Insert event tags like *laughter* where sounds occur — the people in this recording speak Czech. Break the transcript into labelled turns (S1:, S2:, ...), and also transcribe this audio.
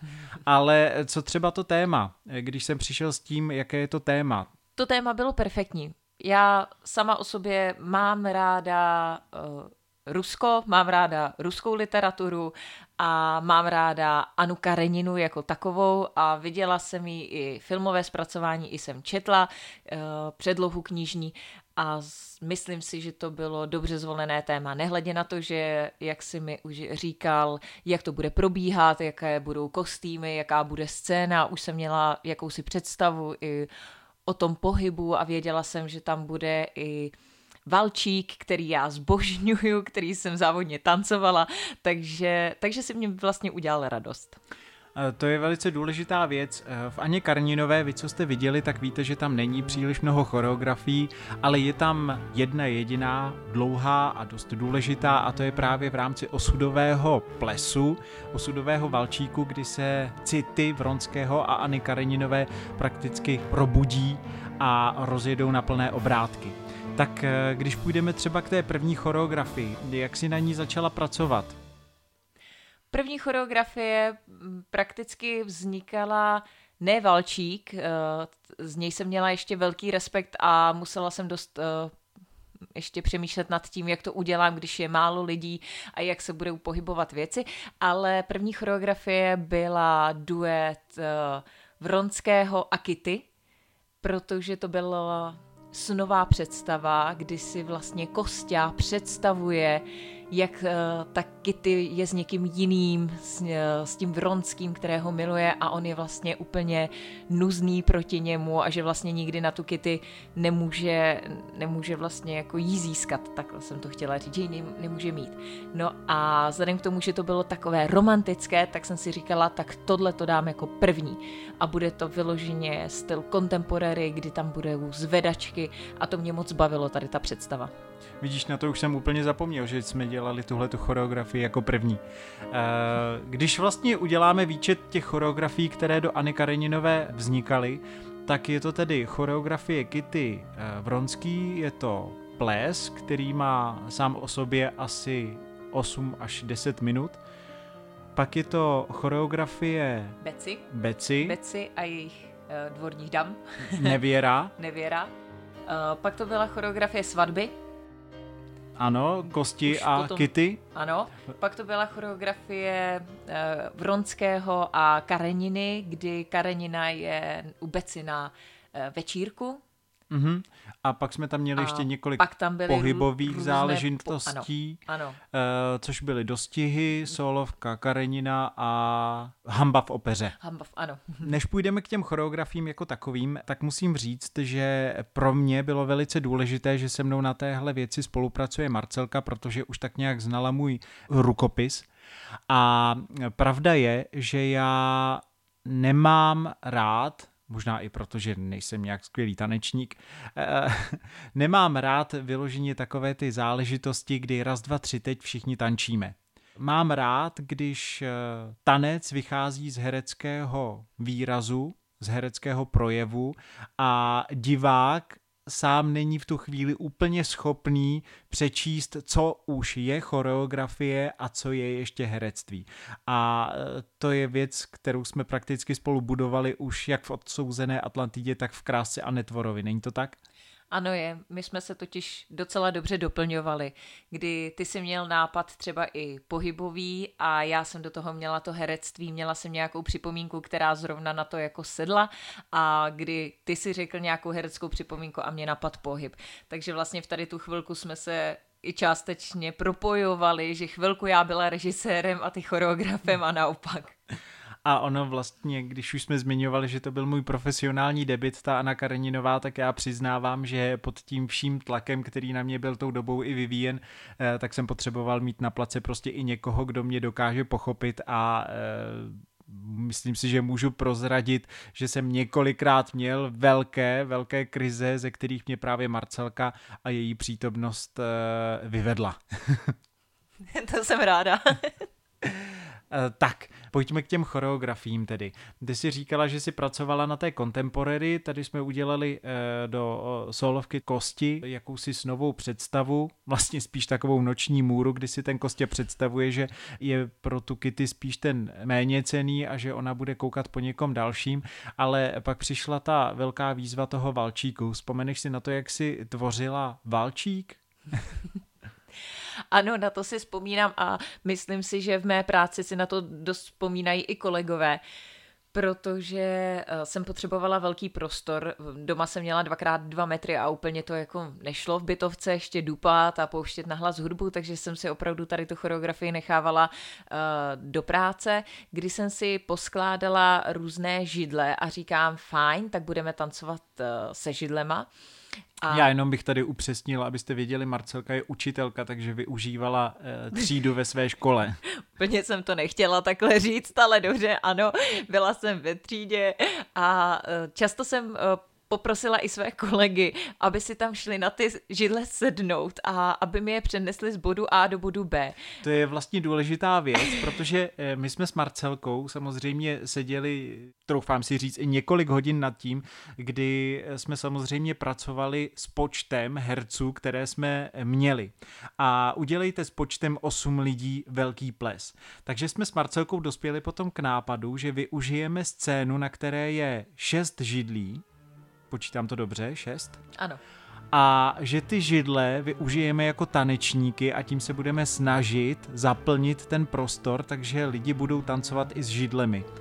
S1: ale co třeba to téma, když jsem přišel s tím, jaké je to téma?
S2: To téma bylo perfektní. Já sama o sobě mám ráda uh, Rusko, mám ráda ruskou literaturu a mám ráda Anu Kareninu jako takovou a viděla jsem ji i filmové zpracování, i jsem četla uh, předlohu knižní a myslím si, že to bylo dobře zvolené téma. Nehledě na to, že jak si mi už říkal, jak to bude probíhat, jaké budou kostýmy, jaká bude scéna, už jsem měla jakousi představu i o tom pohybu a věděla jsem, že tam bude i valčík, který já zbožňuju, který jsem závodně tancovala, takže, takže si mě vlastně udělal radost.
S1: Eh, to je velice důležitá věc. Eh, v Aně Karninové, vy co jste viděli, tak víte, že tam není příliš mnoho choreografií, ale je tam jedna jediná, dlouhá a dost důležitá a to je právě v rámci osudového plesu, osudového valčíku, kdy se city Vronského a Anny Kareninové prakticky probudí a rozjedou na plné obrátky. Tak eh, když půjdeme třeba k té první choreografii, jak si na ní začala pracovat?
S2: První choreografie mm, prakticky vznikala ne Valčík, eh, z něj jsem měla ještě velký respekt a musela jsem dost eh, ještě přemýšlet nad tím, jak to udělám, když je málo lidí a jak se budou pohybovat věci, ale první choreografie byla duet eh, Vronského a Kitty, protože to byla snová představa, kdy si vlastně Kostя představuje, jak uh, ta Kitty je s někým jiným, s, uh, s tím Vronským, kterého miluje a on je vlastně úplně nuzný proti němu a že vlastně nikdy na tu Kitty nemůže, nemůže vlastně jako jí získat, takhle jsem to chtěla říct, že ji nemůže mít. No a vzhledem k tomu, že to bylo takové romantické, tak jsem si říkala, tak tohle to dám jako první a bude to vyloženě styl contemporary, kdy tam bude zvedačky a to mě moc bavilo tady ta představa.
S1: Vidíš, na to už jsem úplně zapomněl, že jsme dělali tuhle tu choreografii jako první. Eh, když vlastně uděláme výčet těch choreografií, které do Anny Kareninové vznikaly, tak je to tedy choreografie Kitty eh, Vronský, je to ples, který má sám o sobě asi 8 až 10 minut. Pak je to choreografie
S2: Beci.
S1: Beci.
S2: Beci a jejich uh, dvorních dam.
S1: Nevěra. *laughs*
S2: Nevěra. Pak to byla choreografie svatby.
S1: Ano, Kosti Už a potom, Kitty.
S2: Ano, pak to byla choreografie uh, Vronského a Kareniny, kdy Karenina je u Beci na uh, večírku
S1: Mm-hmm. A pak jsme tam měli a ještě několik pak tam byly pohybových různé, záležitostí,
S2: ano, ano. Uh,
S1: což byly dostihy, solovka, karenina a hamba v opeře.
S2: Hamba v, ano. *laughs*
S1: Než půjdeme k těm choreografím jako takovým, tak musím říct, že pro mě bylo velice důležité, že se mnou na téhle věci spolupracuje Marcelka, protože už tak nějak znala můj rukopis. A pravda je, že já nemám rád možná i proto, že nejsem nějak skvělý tanečník, eh, *laughs* nemám rád vyloženě takové ty záležitosti, kdy raz, dva, tři, teď všichni tančíme. Mám rád, když eh, tanec vychází z hereckého výrazu, z hereckého projevu a divák sám není v tu chvíli úplně schopný přečíst, co už je choreografie a co je ještě herectví. A e, to je věc, kterou jsme prakticky spolu budovali už jak v odsouzené Atlantidě, tak v krásce a netvorovi. Není to tak?
S2: Ano je, my jsme se totiž docela dobře doplňovali, kdy ty si měl nápad třeba i pohybový a já jsem do toho měla to herectví, měla jsem nějakou připomínku, která zrovna na to jako sedla a kdy ty si řekl nějakou hereckou připomínku a mě napad pohyb. Takže vlastně v tady tu chvilku jsme se i částečně propojovali, že chvilku já byla režisérem a ty choreografem a naopak. *laughs*
S1: A ono vlastně, když už jsme zmiňovali, že to byl můj profesionální debit, ta Anna Kareninová, tak já přiznávám, že pod tím vším tlakem, který na mě byl tou dobou i vyvíjen, eh, tak jsem potřeboval mít na place prostě i někoho, kdo mě dokáže pochopit a eh, myslím si, že můžu prozradit, že jsem několikrát měl velké, velké krize, ze kterých mě právě Marcelka a její přítomnost eh, vyvedla. *laughs*
S2: to jsem ráda. *laughs*
S1: Eh, tak, pojďme k těm choreografím tedy. Ty jsi říkala, že jsi pracovala na té contemporary, tady jsme udělali eh, do solovky Kosti jakousi novou představu, vlastně spíš takovou noční můru, kdy si ten Kostě představuje, že je pro tu Kitty spíš ten méně cený a že ona bude koukat po někom dalším, ale pak přišla ta velká výzva toho valčíku. Vzpomeneš si na to, jak jsi tvořila valčík? *laughs*
S2: Ano, na to si vzpomínám a myslím si, že v mé práci si na to dost vzpomínají i kolegové protože eh, jsem potřebovala velký prostor. Doma jsem měla dvakrát dva metry a úplně to jako nešlo v bytovce ještě dupat a pouštět na hlas hudbu, takže jsem si opravdu tady tu choreografii nechávala uh, do práce, kdy jsem si poskládala různé židle a říkám, fajn, tak budeme tancovat uh, se židlema.
S1: A... Já jenom bych tady upřesnil, abyste věděli, Marcelka je učitelka, takže využívala e, třídu ve své škole. *laughs*
S2: Úplně jsem to nechtěla takhle říct, ale dobře, ano, byla jsem ve třídě a e, často jsem e, poprosila i své kolegy, aby si tam šli na ty židle sednout a aby mi je přenesli z bodu A do bodu B.
S1: To je vlastně důležitá věc, protože eh, my jsme s Marcelkou samozřejmě seděli, troufám si říct, i několik hodin nad tím, kdy jsme samozřejmě pracovali s počtem herců, které jsme měli. A udělejte s počtem 8 lidí velký ples. Takže jsme s Marcelkou dospěli potom k nápadu, že využijeme scénu, na které je 6 židlí, počítám to dobře, šest?
S2: Ano.
S1: A že ty židle využijeme jako tanečníky a tím se budeme snažit zaplnit ten prostor, takže lidi budou tancovat i s židlemi.